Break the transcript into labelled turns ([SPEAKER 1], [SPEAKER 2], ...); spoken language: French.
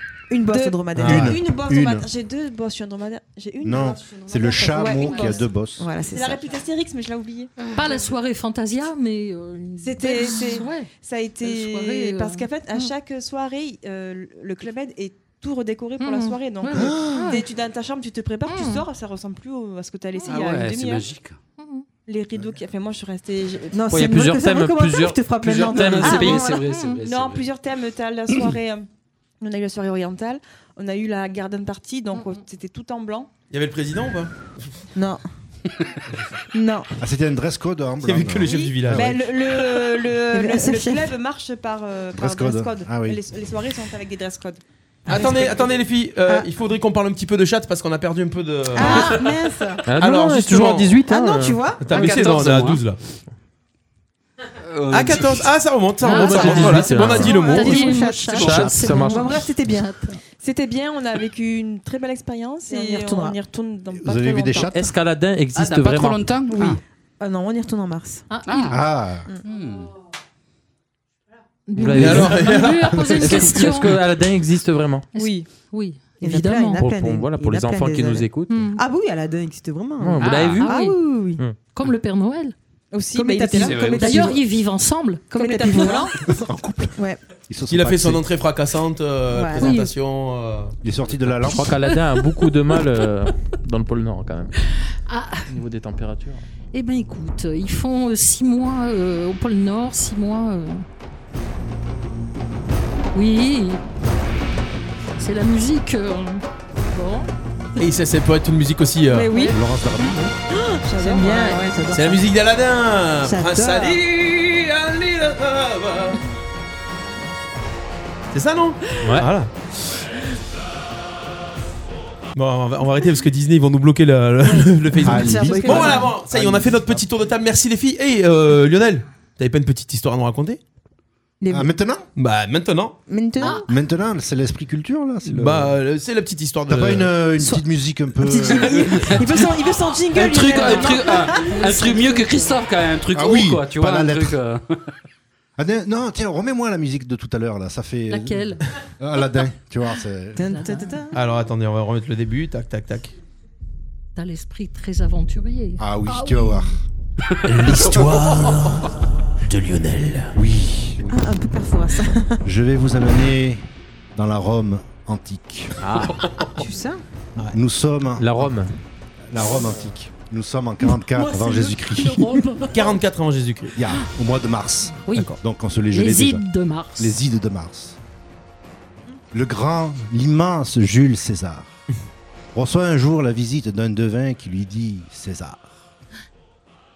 [SPEAKER 1] Une bosse
[SPEAKER 2] Deux.
[SPEAKER 1] au dromadaire.
[SPEAKER 2] Une,
[SPEAKER 3] Une.
[SPEAKER 2] une bosse
[SPEAKER 3] Ah. Une.
[SPEAKER 2] dromadaire. J'ai deux bosses sur un dromadaire. J'ai une
[SPEAKER 3] Non,
[SPEAKER 2] bosse sur un dromadaire.
[SPEAKER 3] c'est le
[SPEAKER 2] Ouais,
[SPEAKER 3] chameau
[SPEAKER 2] une
[SPEAKER 3] qui a
[SPEAKER 2] bosse.
[SPEAKER 3] deux bosses.
[SPEAKER 1] Voilà,
[SPEAKER 2] C'est la réplique Astérix, mais je l'ai oublié.
[SPEAKER 4] Euh, Pas la soirée Fantasia, mais euh,
[SPEAKER 2] C'était, c'est-
[SPEAKER 4] ouais.
[SPEAKER 2] ça a été
[SPEAKER 4] Belle soirée, euh,
[SPEAKER 2] parce qu'en fait, à chaque soirée, euh, le Club Med est tout redécoré pour la
[SPEAKER 5] Hmm.
[SPEAKER 4] Mhm.
[SPEAKER 2] soirée. Donc,
[SPEAKER 4] Ouais.
[SPEAKER 2] euh,
[SPEAKER 4] Ah.
[SPEAKER 2] dès- tu es dans ta chambre, tu te prépares, tu sors, ça ressemble plus au- à ce que tu as laissé
[SPEAKER 6] Hmm. Ah
[SPEAKER 2] il y a
[SPEAKER 6] ouais,
[SPEAKER 2] une
[SPEAKER 6] c'est
[SPEAKER 2] demi-heure.
[SPEAKER 6] magique.
[SPEAKER 2] Les rideaux qui. Enfin, moi, je suis restée. j'ai-
[SPEAKER 1] Non,
[SPEAKER 5] Ouais, il y a plusieurs thèmes, plusieurs- plusieurs thèmes, c'est payé,
[SPEAKER 2] Ah, bon,
[SPEAKER 5] c'est vrai, c'est vrai, c'est
[SPEAKER 2] Non,
[SPEAKER 5] vrai.
[SPEAKER 2] plusieurs thèmes. T'as la soirée. euh, on a eu la soirée orientale. On a eu la garden party. Donc, euh, c'était tout en blanc.
[SPEAKER 7] Il y avait le président ou pas
[SPEAKER 1] Non. non.
[SPEAKER 3] Ah, c'était un dress code en blanc.
[SPEAKER 7] Il y avait que le chef du village.
[SPEAKER 2] Ben, le- le,
[SPEAKER 1] Il y
[SPEAKER 2] le,
[SPEAKER 1] avait
[SPEAKER 2] le-
[SPEAKER 1] un seul
[SPEAKER 2] le
[SPEAKER 1] chef.
[SPEAKER 2] club marche par, euh, par
[SPEAKER 3] Dress code.
[SPEAKER 2] dress code.
[SPEAKER 3] Ah oui.
[SPEAKER 2] les, les soirées sont avec des dress codes.
[SPEAKER 7] Attendez, attendez les filles, euh,
[SPEAKER 2] Ah.
[SPEAKER 7] il faudrait qu'on parle un petit peu de chat parce qu'on a perdu un peu de.
[SPEAKER 1] Ah, mince.
[SPEAKER 5] Ah non, non, c'est toujours à
[SPEAKER 7] Ah
[SPEAKER 8] Ah,
[SPEAKER 5] 18. hein.
[SPEAKER 7] T'as
[SPEAKER 5] À
[SPEAKER 7] baissé,
[SPEAKER 5] 14,
[SPEAKER 7] non, on est à
[SPEAKER 5] moi.
[SPEAKER 7] 12 là. Ah, À 14, ah ça remonte, ça
[SPEAKER 5] Ah,
[SPEAKER 7] remonte,
[SPEAKER 5] Euh,
[SPEAKER 7] ça
[SPEAKER 5] ça
[SPEAKER 7] remonte.
[SPEAKER 5] remonte.
[SPEAKER 7] Voilà, c'est bon, on a
[SPEAKER 5] T'as
[SPEAKER 7] dit le mot.
[SPEAKER 5] dit le mot
[SPEAKER 7] Chat,
[SPEAKER 5] chat, chat, ça marche.
[SPEAKER 2] Bon, bref, c'était bien. C'était bien, on a vécu une très belle expérience et on y retourne, dans pas très longtemps.
[SPEAKER 5] Escaladin existe
[SPEAKER 6] Ah, dans pas
[SPEAKER 5] vraiment.
[SPEAKER 6] trop longtemps
[SPEAKER 1] Oui. Ah non, on y retourne en mars.
[SPEAKER 4] Ah.
[SPEAKER 3] Ah.
[SPEAKER 5] Vous l'avez
[SPEAKER 7] Et
[SPEAKER 5] vu
[SPEAKER 7] alors Et alors
[SPEAKER 5] Est-ce que-
[SPEAKER 7] Est-ce que-
[SPEAKER 5] Est-ce que Aladdin existe vraiment
[SPEAKER 1] Oui.
[SPEAKER 4] Oui,
[SPEAKER 1] Il y en a plein, il y en
[SPEAKER 4] évidemment. Hmm.
[SPEAKER 1] a
[SPEAKER 5] Pour-
[SPEAKER 1] plein
[SPEAKER 5] pour-
[SPEAKER 1] des-
[SPEAKER 5] voilà,
[SPEAKER 1] il y
[SPEAKER 5] pour
[SPEAKER 1] en a
[SPEAKER 5] les
[SPEAKER 1] plein
[SPEAKER 5] enfants
[SPEAKER 1] des
[SPEAKER 5] qui nous
[SPEAKER 1] Aladdin.
[SPEAKER 5] écoutent.
[SPEAKER 1] Ah oui, Aladdin existe vraiment.
[SPEAKER 5] Ouais, vous l'avez vu
[SPEAKER 1] Ah oui, oui.
[SPEAKER 5] Hmm.
[SPEAKER 4] Comme le Père Noël.
[SPEAKER 2] Aussi,
[SPEAKER 1] Comme bah, les il était tapis- là. comme les tapis
[SPEAKER 4] D'ailleurs,
[SPEAKER 1] volants.
[SPEAKER 4] ils vivent ensemble.
[SPEAKER 1] Comme les tapis volants. Ouais.
[SPEAKER 7] Il a fait son entrée fracassante, euh,
[SPEAKER 1] Ouais. Oui.
[SPEAKER 7] présentation. euh.
[SPEAKER 3] Il est sorti de la lampe.
[SPEAKER 5] Je crois qu'Aladin a beaucoup de mal euh, dans le pôle Nord quand même.
[SPEAKER 1] Ah.
[SPEAKER 5] Au niveau des températures.
[SPEAKER 4] Eh bien, écoute, euh, ils font euh, six mois euh, au pôle Nord, six mois. euh. Oui, c'est la musique. euh, Bon.
[SPEAKER 7] Et ça, ça peut être une musique aussi. euh,
[SPEAKER 4] Mais oui.
[SPEAKER 3] Laurence Hardy.
[SPEAKER 1] J'aime bien. Ah, ouais, j'adore
[SPEAKER 7] C'est la
[SPEAKER 1] ça.
[SPEAKER 7] musique d'Aladin
[SPEAKER 1] J'adore.
[SPEAKER 7] Prince Ali, Ali le Roi. C'est ça, non Voilà. Bon, on va, on va arrêter parce que Disney ils vont nous bloquer le, le- le
[SPEAKER 3] Ali. C'est un
[SPEAKER 7] Facebook.
[SPEAKER 3] truc
[SPEAKER 7] Bon
[SPEAKER 3] comme
[SPEAKER 7] voilà,
[SPEAKER 3] ça.
[SPEAKER 7] bon, ça y est, on a fait notre petit tour de table. Merci les filles. Et euh, Lionel, t'avais pas une petite histoire à nous raconter
[SPEAKER 1] Les-
[SPEAKER 3] Ah, maintenant
[SPEAKER 7] Bah maintenant.
[SPEAKER 1] Maintenant,
[SPEAKER 3] Maintenant, c'est l'esprit culture là c'est le-
[SPEAKER 7] Bah euh, c'est la petite histoire de.
[SPEAKER 3] T'as pas une, euh, une petite musique un peu.
[SPEAKER 4] Ah.
[SPEAKER 1] il veut son, il veut son jingle.
[SPEAKER 6] Un truc,
[SPEAKER 1] Lionel.
[SPEAKER 6] un truc, un, un truc mieux que Christophe quand même, un truc
[SPEAKER 3] Ah
[SPEAKER 6] haut,
[SPEAKER 3] oui,
[SPEAKER 6] quoi, tu
[SPEAKER 3] pas
[SPEAKER 6] vois, un
[SPEAKER 3] la
[SPEAKER 6] truc. euh,
[SPEAKER 3] Ah, non, non, tiens, remets-moi la musique de tout à l'heure là, ça fait. euh,
[SPEAKER 4] Laquelle
[SPEAKER 3] Ah, Aladdin, tu vois, c'est.
[SPEAKER 1] Dun, dun, dun, dun.
[SPEAKER 7] Alors attendez, on va remettre le début. Tac, tac, tac.
[SPEAKER 4] T'as l'esprit très aventurier.
[SPEAKER 3] Ah oui, tu vas voir.
[SPEAKER 7] L'histoire de Lionel.
[SPEAKER 3] Oui,
[SPEAKER 1] Ah, un peu perforat ça.
[SPEAKER 3] je vais vous amener dans la Rome antique.
[SPEAKER 6] Ah.
[SPEAKER 5] Ah.
[SPEAKER 1] Tu sais
[SPEAKER 3] Nous sommes.
[SPEAKER 5] La Rome.
[SPEAKER 3] La Rome antique. Nous sommes en 44 avant Jésus-Christ.
[SPEAKER 7] 44 ans Jésus-Christ.
[SPEAKER 3] Il y a au mois de mars.
[SPEAKER 4] Oui.
[SPEAKER 3] D'accord. Donc on se les gelait
[SPEAKER 4] Les
[SPEAKER 3] déjà.
[SPEAKER 4] îles de Mars.
[SPEAKER 3] Les îles de Mars. Le grand, l'immense Jules César reçoit un jour la visite d'un devin qui lui dit César,